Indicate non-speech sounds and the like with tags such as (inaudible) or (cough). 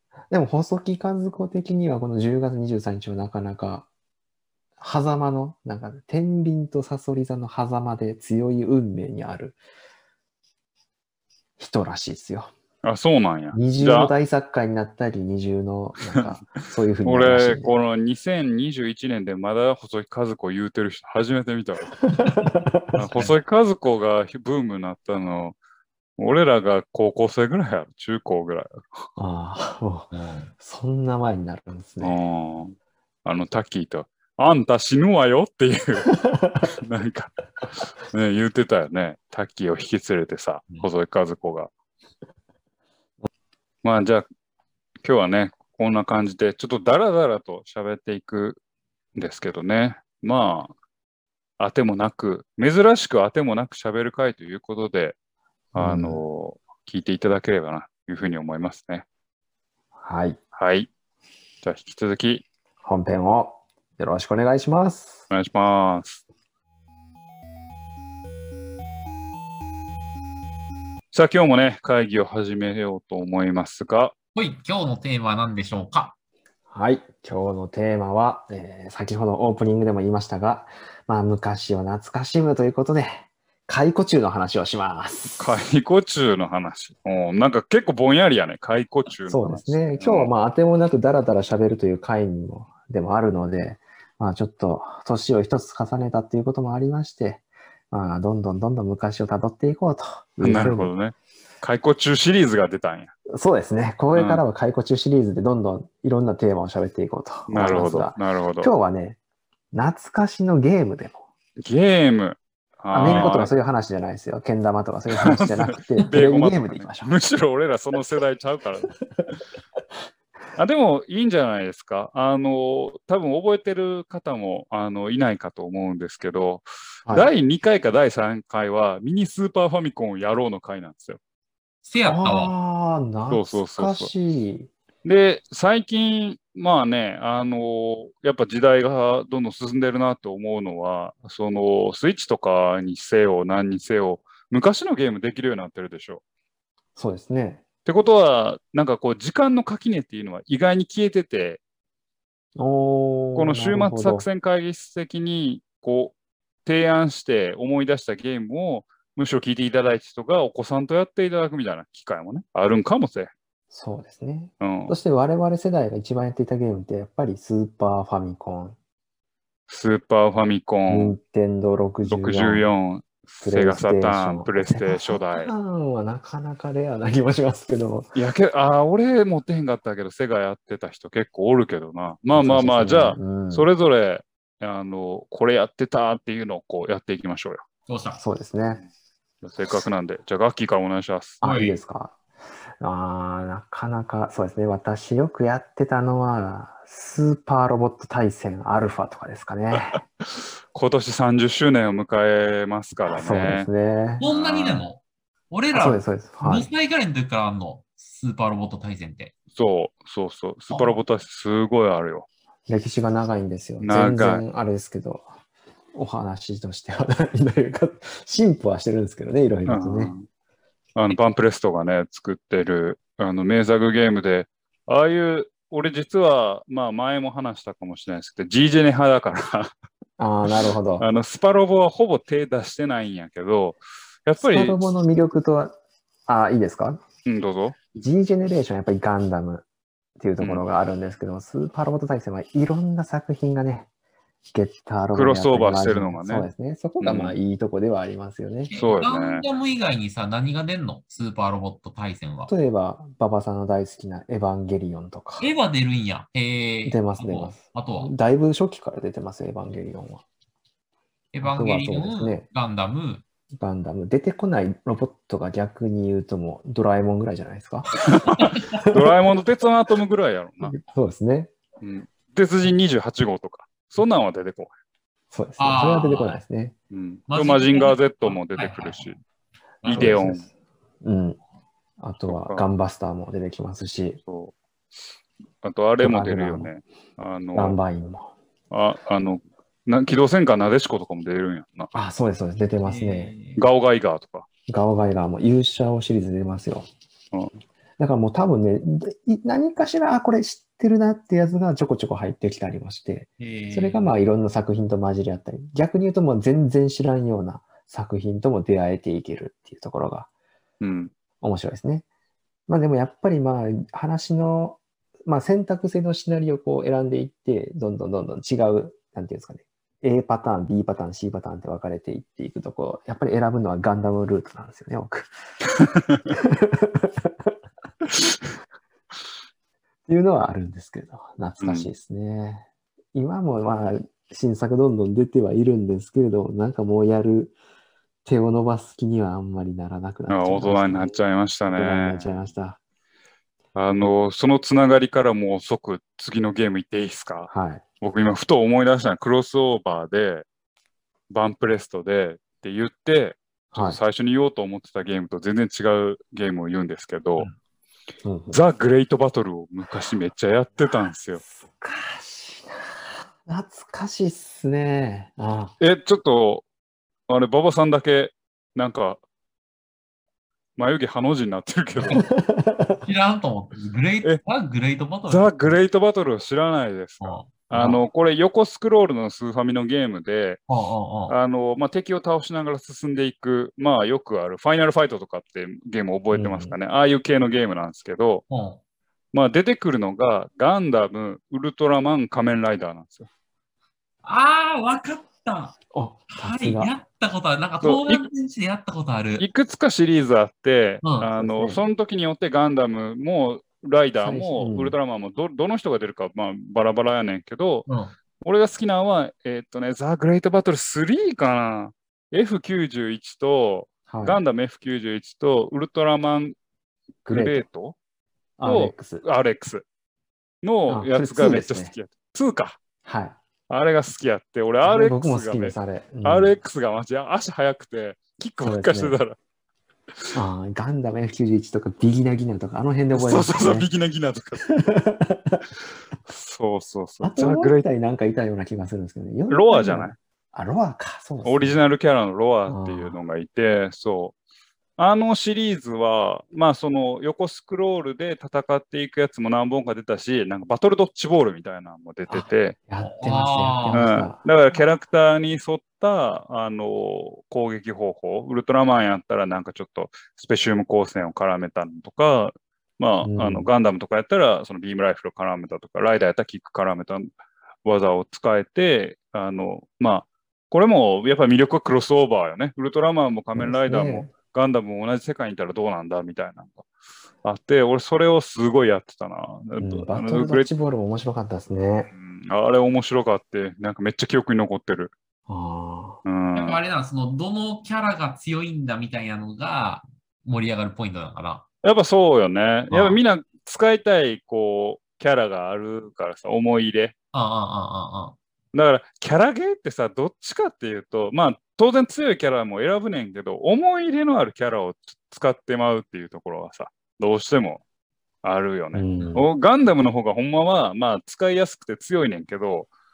でも細木和子的にはこの10月23日はなかなか、狭間の、なんか、天秤とサソリ座の狭間で強い運命にある人らしいですよ。あ、そうなんや。二重じゃのあ、大作家になったり、二重の、な (laughs) んか、そういうふうになるらしいね、俺、この2021年でまだ細木和子言うてる人初めて (laughs) 見たわ。あ細木和子がブームになったの、俺らが高校生ぐらいやろ、中高ぐらい。ああ、もう、うんそんな前になるんですね。うんあの、タッキーと、あんた死ぬわよって (laughs) いう、なんか、ね、言ってたよね。タッキーを引き連れてさうん、細井和子が。まあ、じゃあ、今日はね、こんな感じで、ちょっとダラダラと喋っていくんですけどね。まあ、当てもなく、珍しく当てもなく喋る回ということで、あの、聞いていただければな、というふうに思いますね。はい。はい。じゃあ、引き続き、本編をよろしくお願いしますお。願いします。さあ、今日もね、会議を始めようと思いますが、ほい、今日のテーマは何でしょうかはい。今日のテーマは、えー先ほどオープニングでも言いましたが、まあ、昔を懐かしむということで、解雇中の話をします。解雇中の話。おーなんか結構ぼんやりやね、解雇中の話。そうですね。今日はまあ、当てもなくダラダラ喋るという回にも、でもあるので、まあ、ちょっと、年を一つ重ねたっていうこともありまして、まあ、どんどんどんどん昔を辿っていこうというふうになるほどね。解雇中シリーズが出たんや。そうですね。これからは解雇中シリーズでどんどんいろんなテーマを喋っていこうと思ないるまほすどが、。なるほど。今日はね、懐かしのゲームでも、ゲーム。ああめんことかーそういう話じゃないですよ。けん玉とかそういう話じゃな (laughs) くて、テベレーゴマとかビゲねームでいきましょう。むしろ俺らその世代ちゃう (laughs) からね、あでもいいんじゃないですか。あの、多分覚えてる方もあのいないかと思うんですけど、はい、第2回か第3回はミニスーパーファミコンをやろうの回なんですよ。せやったわ。ああ、そう懐そうそうかそうしい。で、最近、まあね、あのやっぱ時代がどんどん進んでるなと思うのは、そのスイッチとかにせよ、何にせよ、昔のゲームできるようになってるでしょ。そうですね。ってことは、なんかこう、時間の垣根っていうのは意外に消えてて、おーこの週な末るほど作戦会議室的に、こう、提案して思い出したゲームを、むしろ聞いていただいた人がお子さんとやっていただくみたいな機会もね、あるんかもしれん。そうですね。うんそ、して我々世代が一番やっていたゲームって、やっぱりスーパーファミコン、スーパーファミコン、任天堂64。 64、セガサターン、プレステ初セガサ代タ。ーンはなかなかレアな気もしますけども。いやけあー俺持ってへんかったけど、セガやってた人結構おるけどな。まあまあまあ、じゃあ、あそれぞれ、あの、これやってたっていうのをこうやっていきましょうよ。どうしたそうですね。せっかくなんで。じゃあ、ガッキーからお願いします。あ、はいいいですか。あーなかなか、そうですね。私よくやってたのは、スーパーロボット対戦アルファとかですか (laughs) ね。今年30周年を迎えますからそうでねす。ね。こんなにでも、俺あらそうです、そうです。はい2。歳ぐらいの時からあんの、スーパーロボット対戦って。そうそうそうスーパーロボットはすごいあるよ。歴史が長いんですよ。長い全然あれですけど、お話としては何というか、進歩はしてるんですけどね、いろいろとうね。んあのバンプレストがね、作ってるあの名作ゲームで、ああいう、俺実は、まあ前も話したかもしれないですけど、G ジェネ派だから、ああ、なるほ (laughs) ど。あのスパロボはほぼ手出してないんやけど、やっぱスパり、ロボの魅力とは、ああ、いいですかうん、どうぞ。 ?G ジェネレーション、やっぱりガンダムっていうところがあるんですけども、スーパーロボット対戦はいろんな作品がね、ゲッターロボクロスオーバーしてるのがねそうですね。そこがまあういいとこではありますよね。そうよねガンダム以外にさ、何が出んのスーパーロボット対戦は。例えば、馬場さんの大好きなエヴァンゲリオンとか、絵は出るんや。えー、出ますあとは出ますあとは、だいぶ初期から出てますよ、エヴァンゲリオンは。エヴァンゲリオあとはン、そうですねガンダム、ガンダム、出てこないロボットが逆に言うともうドラえもんぐらいじゃないですか。ドラえもんの鉄のアトムぐらいやろな。そうですね。うん、鉄人28号とか、そんなんは出てこそうですねあ。ーそれは出てこないですね。ない。うん、マジンマジンガー Z も出てくるはし、はいイデオそうンです。うん。あとそっかはガンバスターも出てきますし、そうあとあれも出るよね。あガンの、バインも。ああのな機動戦艦なでしことかも出るんやんな。あ、そうです、そうです。出てますね。えーガオガイガーとか。ガオガイガーも勇者をシリーズ出てますようん。だからもう多分ね、い何かしら、あ、これ知ってるなってやつがちょこちょこ入ってきたりもして、えーそれがまあいろんな作品と混じり合ったり、逆に言うともう全然知らんような作品とも出会えていけるっていうところがうん。面白いですね。まあでもやっぱりまあ話の、まあ、選択性のシナリオをこう選んでいって、どんどんどんどん違う、なんていうんですかね、A パターン、B パターン、C パターンって分かれていっていくとこやっぱり選ぶのはガンダムルートなんですよね、僕。っていうのはあるんですけど、懐かしいですね。今もまあ新作どんどん出てはいるんですけれど、なんかもうやる手を伸ばす気にはあんまりならなくなっちゃあいましたね大人になっちゃいました大人になっね。ちゃいました。あの、そのつながりからもう即次のゲーム行っていいですかはい。僕今ふと思い出したのはクロスオーバーで、バンプレストでって言って、はい。最初に言おうと思ってたゲームと全然違うゲームを言うんですけど、うんうんうんザ・グレイト・バトルを昔めっちゃやってたんですよ。懐かしいな。懐かしいっすね。あ (laughs) え、ちょっと、あれ、馬場さんだけ、なんか、眉毛ハの字になってる (laughs) けど、知らんと思って、グレーえト、ザ・グレートバトル。ザ・グレートバトルを知らないですか。ああの、これ横スクロールのスーファミのゲームで、ああああの、まあ、敵を倒しながら進んでいく、まあ、よくある、ファイナルファイトとかってゲーム覚えてますかね。ああいう系のゲームなんですけど、うんまあ、出てくるのが、ガンダム、ウルトラマン、仮面ライダーなんですよ。あー、わかった。あ、はさすい、が。やったことある。なんか、そう東南電池でやったことある。いくつかシリーズあって、うんあそうのですねその時によってガンダムも、ライダー最初もう、んウルトラマンもど、どの人が出るか、まあ、バラバラやねんけど、うん。俺が好きなのは、えーっとね、ザ・グレート・バトル3かな。F91 と、はい、ガンダム F91 と、ウルトラマンググレレーートト。アレックス。アレックスのあやつがそめれっちゃ2好ですきやった。2か。はい。あれが好きやって、俺あれ僕も RX 好がきねです、あれ。うん RX がマジ足速くて、キックばっかしてたら、あーガンダム F91 とかビギナギナとか、あの辺で覚えそうました、そうね。そう、ビギナギナとか。そうそうそあう。ザ・ともグレうー一体なんかいたような気がするんですけどね。ロアじゃないあ、ロアか。そうですねオリジナルキャラのロアっていうのがいて、そう。あのシリーズは、まあその横スクロールで戦っていくやつも何本か出たし、なんかバトルドッジボールみたいなのも出てて、やってますうん、ね。やってだまからキャラクターに沿ったあの攻撃方法、ウルトラマンやったらなんかちょっとスペシウム光線を絡めたのとか、まあ、うんあのガンダムとかやったらそのビームライフルを絡めたとか、ライダーやったらキック絡めた技を使えて、あのまあ、これもやっぱり魅力はクロスオーバーよね。ウルトラマンも仮面ライダーもガンダムも同じ世界にいたらどうなんだみたいなのがあって、俺それをすごいやってたな。そうですねうんあバのトルドグレッッジボールも面白かったですね。うんあれ面白かって、なんかめっちゃ記憶に残ってる。あうやっぱあん、れな、その、どのキャラが強いんだみたいなのが盛り上がるポイントなのかな。やっぱそうよね。うんやっぱみんな使いたい、こう、キャラがあるからさ、思い入れ。ああ、ああ、ああ。だから、キャラゲーってさ、どっちかっていうと、まあ、当然強いキャラも選ぶねんけど、思い入れのあるキャラを使ってまうっていうところはさ、どうしてもあるよあ。うね。ん。おガンダムの方がほんまは、まあ、使いやすくて強いねんけど、